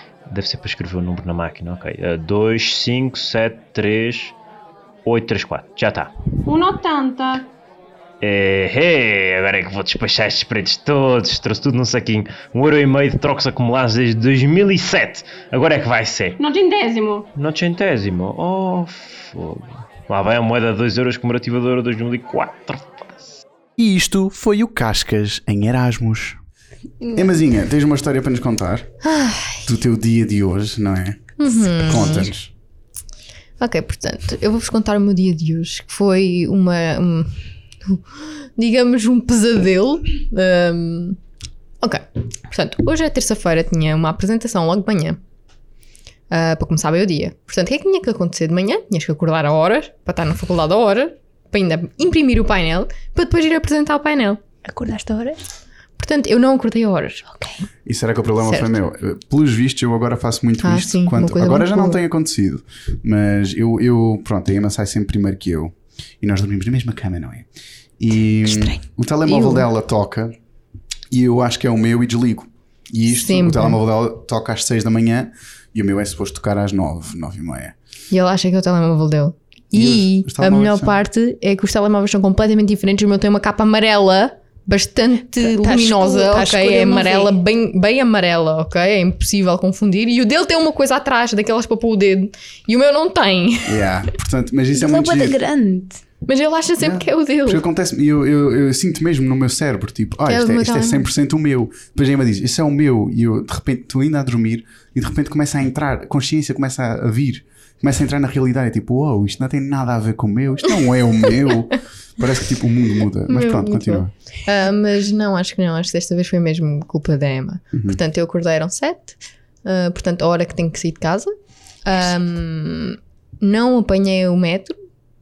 Deve ser para escrever o número na máquina, ok. Eh, 2, 5, 7, 3, 8, 3, 4. Já tá. está. 1,80. Ehê, agora é que vou despachar estes pretos todos, trouxe tudo num saquinho. Um euro e meio de trocos acumulados desde 2007. Agora é que vai ser. Nocentesimo. No centésimo. Oh, fogo. Lá vai a moeda de 2 euros comemorativa do euro 2004. E isto foi o Cascas em Erasmus. Uhum. Emazinha, tens uma história para nos contar? Do teu dia de hoje, não é? Uhum. Conta-nos. Ok, portanto, eu vou-vos contar o meu dia de hoje, que foi uma. um- digamos, um pesadelo. Um, ok, portanto, hoje é terça-feira, tinha uma apresentação logo de manhã. ah, para começar bem o dia. Portanto, o que é que tinha que acontecer de manhã? Tinhas que acordar a horas, para estar na faculdade a horas, para ainda imprimir o painel, para depois ir apresentar o painel. Acordaste a horas? Portanto, eu não acordei a horas. Ok. E será que o problema foi meu? Eh, Pelos vistos, eu agora faço muito Ah, isto. sim, uma quanto- coisa Agora muito já não boa. tem acontecido. Mas eu, eu- pronto, a Emma sai sempre primeiro que eu. E nós dormimos na mesma cama, não é? E estranho. o telemóvel Eu- dela toca e eu acho que é o meu e desligo. E isto, Sempre. o telemóvel dela toca às 6 da manhã e o meu é suposto tocar às 9, 9 e meia. E ele acha que é o telemóvel dele. E E os- os a telemóveis melhor são- parte é que os telemóveis são completamente diferentes. O meu tem uma capa amarela, bastante Tá- tá luminosa, escuro, tá ok? escuro, é eu não amarela, vi. bem, bem amarela, ok? É impossível confundir. E o dele tem uma coisa atrás, daquelas para pôr o dedo. E o meu não tem. Yeah. Portanto, mas isso é Ele é muito bué da giro. grande. Mas ele acha sempre Yeah. que é o Porque dele. acontece, eu, eu, eu sinto mesmo no meu cérebro, tipo, ah, É isto o é, meu isto é telemóvel. 100% o meu. Depois a Emma diz, isso é o meu. E eu, de repente, estou ainda a dormir e de repente começa a entrar, a consciência começa a vir, começa a entrar na realidade. É tipo, uau, isto não tem nada a ver com o meu, isto não é o meu. Parece que tipo o mundo muda. Mas Meu, pronto, muito continua. bom. Ah, mas não, acho que não. Acho que desta vez foi mesmo culpa da Emma. Portanto, eu acordei eram sete. ah, portanto, a hora que tenho que sair de casa. Ahm, não apanhei o metro.